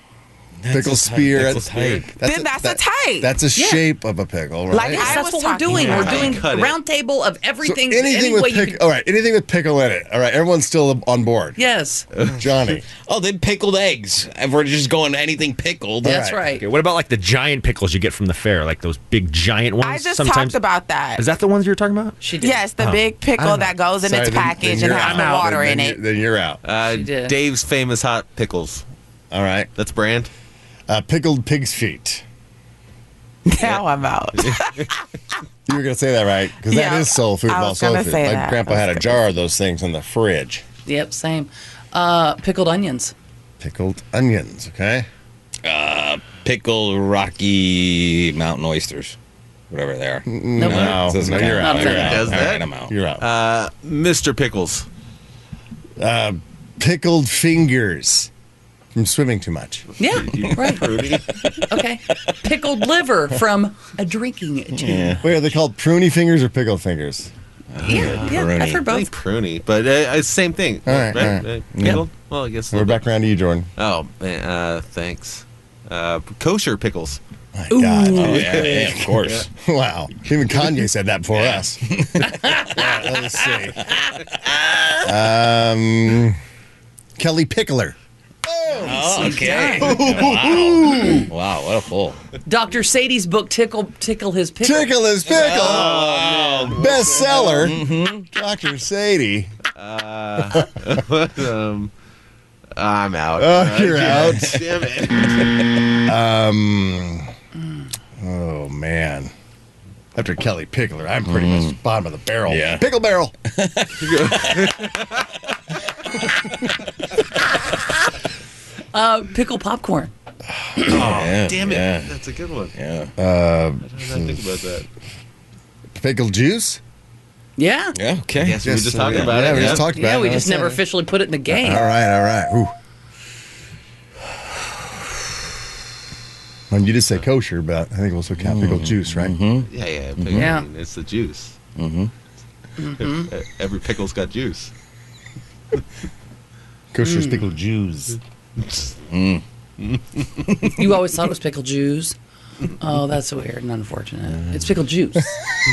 pickle spear. That's a type. Then that's a type. That's a Yeah. shape of a pickle, right? Like I Yes, that's was what we're talking doing. about We're doing Cut it. round table of So everything. any anything with way you pickle. could- all right, anything with pickle in it. All right, everyone's still on board. Yes, Johnny. Oh, then pickled eggs. If we're just going anything pickled. that's right. right. Okay, what about like the giant pickles you get from the fair, like those big giant ones? I just Sometimes talked about that. Is that the ones you were talking about? She did. Yes, the big Oh. I pickle don't know. that goes in Sorry, its then- package then and you're has the out. water Then- in then it. you- Then you're out. Uh, She did. Dave's famous hot pickles. All right. That's brand. Uh, pickled pig's feet. Now I'm out. You were gonna say that right because Yeah, that is soul food. I of all was soul gonna food. say My that. grandpa I had was a jar of those things in the fridge. Yep. Same. Uh, pickled onions. Pickled onions. Okay. Pickled Rocky Mountain oysters. Whatever they are. Nope. No, It doesn't no, count. you're out. Not You're fair. out. Does All that? right, I'm out. You're out. Uh, Mr. Pickles. pickled fingers from swimming too much. Yeah. Right. Okay. Pickled liver from a drinking team. Wait, are they called pruny fingers or pickled fingers? Yeah. Yeah. Pepperoni. I've heard I think both. pruny, but uh, uh, same thing. All right, all right. Uh, pickled? Well, I guess. a We're little back around to you, Jordan. bit. Oh, man, uh, thanks. Uh, kosher pickles. My God. Oh, yeah, yeah, of course. Wow. Even Kanye said that before us. All right, let's see. Um, Kelly Pickler. Oh, okay. wow. wow, what a pull. Dr. Sadie's book tickle tickle his pickle. Tickle is Oh, pickle. Bestseller. Mm-hmm. Dr. Sadie. Uh, Um, I'm out. Oh, you're out. Um, Damn it. Oh, man. After Kelly Pickler, I'm pretty Mm. much bottom of the barrel. Yeah. Pickle barrel. Uh, pickle popcorn. yeah, Damn it. Yeah. That's a good one. Yeah. I did not think about that. Pickle juice. Yeah. yeah, okay. Yes, we were just talking about yeah, it. we just yeah. talked about Yeah. it. We just That's never it. officially put it in the game. All right, all right. Ooh. Well, you did say kosher, but I think it also count Mm-hmm. pickle juice, right? Yeah, yeah. pickle. Yeah. I mean, it's the juice. Mm-hmm. Every pickle's got juice. Kosher is Mm. pickle juice. You always thought it was pickled juice. Oh, that's weird and unfortunate. It's pickled juice.